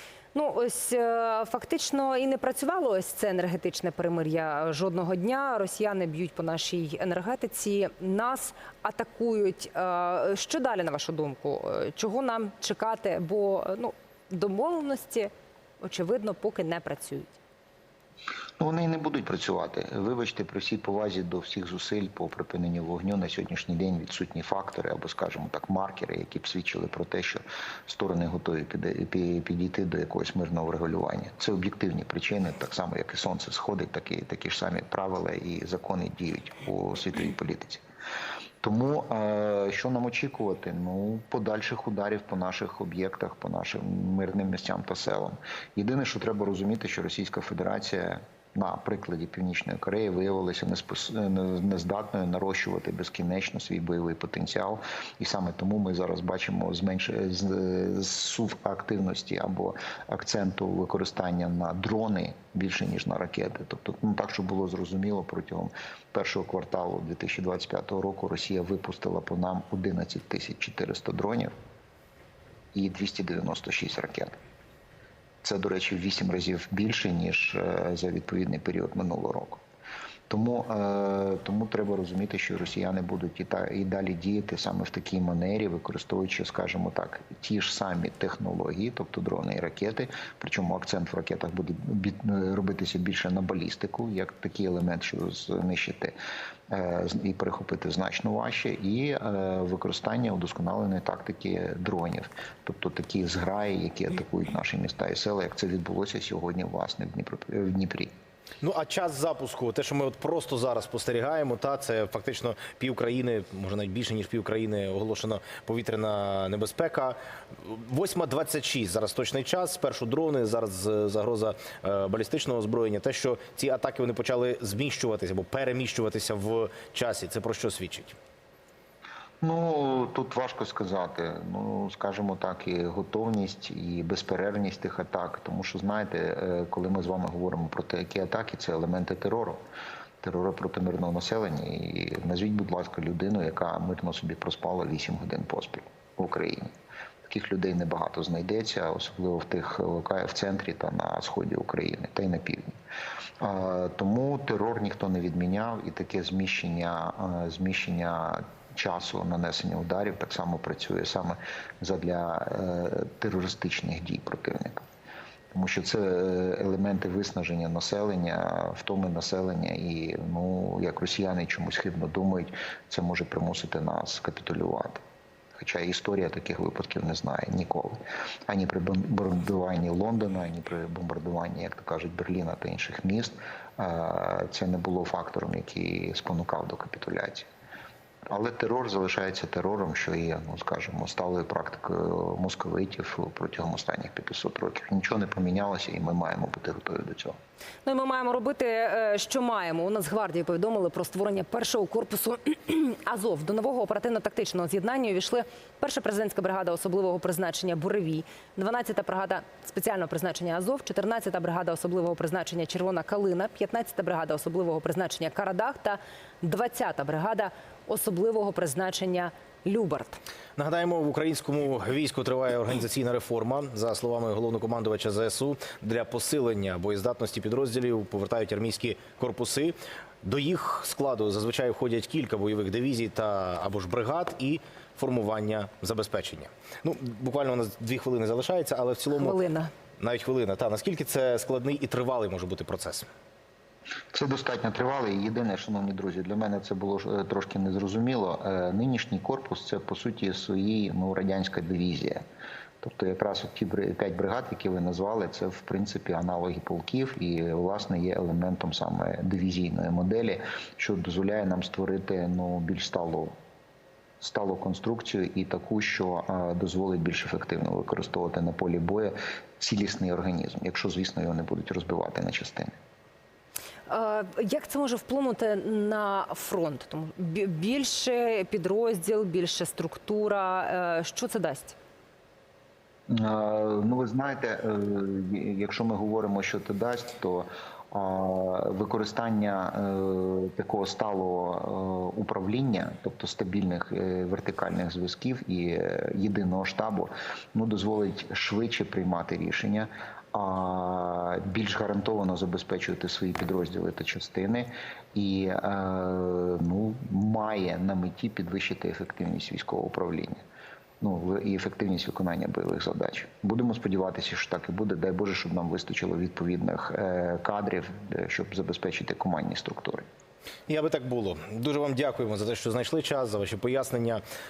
Ну ось е, фактично і не працювало ось це енергетичне перемир'я жодного дня. Росіяни б'ють по нашій енергетиці, нас атакують. Е, Що далі на вашу думку? Е, Чого нам чекати? Бо ну домовленості очевидно поки не працюють. Ну, вони не будуть працювати. Вибачте, при всій повазі до всіх зусиль по припиненню вогню на сьогоднішній день відсутні фактори або, скажімо так, маркери, які б свідчили про те, що сторони готові підійти до якогось мирного врегулювання. Це об'єктивні причини, так само як і сонце сходить, так і такі ж самі правила і закони діють у світовій політиці. Тому що нам очікувати? Ну, подальших ударів по наших об'єктах, по нашим мирним місцям та селам. Єдине, що треба розуміти, що Російська Федерація на прикладі Північної Кореї виявилася нездатною нарощувати безкінечно свій бойовий потенціал, і саме тому ми зараз бачимо зменш... з- зсув активності або акценту використання на дрони більше ніж на ракети. Тобто, ну так щоб було зрозуміло, протягом першого кварталу 2025 року Росія випустила по нам 11 тисяч 400 дронів і 296 ракет. Це, до речі, в 8 разів більше ніж е, за відповідний період минулого року. Тому, е, тому треба розуміти, що росіяни будуть і та і далі діяти саме в такій манері, використовуючи, скажімо так, ті ж самі технології, тобто дрони і ракети. Причому акцент в ракетах буде бі- робитися більше на балістику, як такий елемент, що знищити е, і перехопити значно важче, і е, використання удосконаленої тактики дронів, тобто такі зграї, які атакують наші міста і села, як це відбулося сьогодні, власне, в Дніпро в Дніпрі. Ну а час запуску, те, що ми от просто зараз спостерігаємо, та це фактично пів країни, може навіть більше ніж пів країни, оголошена повітряна небезпека. 8.26 зараз точний час. Спершу дрони, зараз е, загроза е, балістичного озброєння. Те, що ці атаки вони почали зміщуватися або переміщуватися в часі. Це про що свідчить? Ну тут важко сказати. Ну скажімо так, і готовність, і безперервність тих атак. Тому що знаєте, е, коли ми з вами говоримо про такі атаки, це елементи терору. Терору проти мирного населення. І назвіть, будь ласка, людину, яка мирно собі проспала 8 годин поспіль в Україні. Таких людей небагато знайдеться, особливо в тих локаях в центрі та на сході України, та й на півдні. Е, Тому терор ніхто не відміняв, і таке зміщення, е, зміщення часу нанесення ударів так само працює саме задля е, терористичних дій противника. Тому що це е, елементи виснаження населення, втоми населення, і ну як росіяни чомусь хибно думають, це може примусити нас капітулювати. Хоча історія таких випадків не знає ніколи. Ані при бомбардуванні Лондона, ані при бомбардуванні, як то кажуть, Берліна та інших міст, е, це не було фактором, який спонукав до капітуляції. Але терор залишається терором, що є, ну скажімо, сталою практикою московитів протягом останніх 500 років. Нічого не помінялося, і ми маємо бути готові до цього. Ну і ми маємо робити, е, що маємо. У Нацгвардії повідомили про створення першого корпусу Азов. До нового оперативно-тактичного з'єднання увійшли перша президентська бригада особливого призначення Буревій, 12-та бригада спеціального призначення Азов, 14-та бригада особливого призначення Червона Калина, 15-та бригада особливого призначення Карадах та 20-та бригада особливого призначення Любарт. Нагадаємо, в українському війську триває організаційна реформа. За словами головнокомандувача ЗСУ, для посилення боєздатності підрозділів повертають армійські корпуси. До їх складу зазвичай входять кілька бойових дивізій та або ж бригад і формування забезпечення. Ну буквально у нас дві хвилини залишається, але в цілому Хвилина. навіть хвилина. Та наскільки це складний і тривалий може бути процес? Це достатньо тривало. І єдине, шановні друзі, для мене це було е, трошки незрозуміло. Е, Нинішній корпус це по суті своїй ну, радянська дивізія. Тобто, якраз от ті п'ять бригад, які ви назвали, це в принципі аналоги полків, і власне є елементом саме дивізійної моделі, що дозволяє нам створити ну більш сталу сталу конструкцію і таку, що е, дозволить більш ефективно використовувати на полі бою цілісний організм, якщо звісно його не будуть розбивати на частини. Як це може вплинути на фронт? Тому більше підрозділ, більше структура. Е, Що це дасть? Ну, ви знаєте, е, якщо ми говоримо, що це дасть, то використання е, такого сталого управління, тобто стабільних вертикальних зв'язків і єдиного штабу, ну дозволить швидше приймати рішення. Більш гарантовано забезпечувати свої підрозділи та частини, і е, ну має на меті підвищити ефективність військового управління ну і ефективність виконання бойових задач. Будемо сподіватися, що так і буде. Дай Боже, щоб нам вистачило відповідних е, кадрів, е, щоб забезпечити командні структури. І аби так було. Дуже вам дякуємо за те, що знайшли час, за ваші пояснення.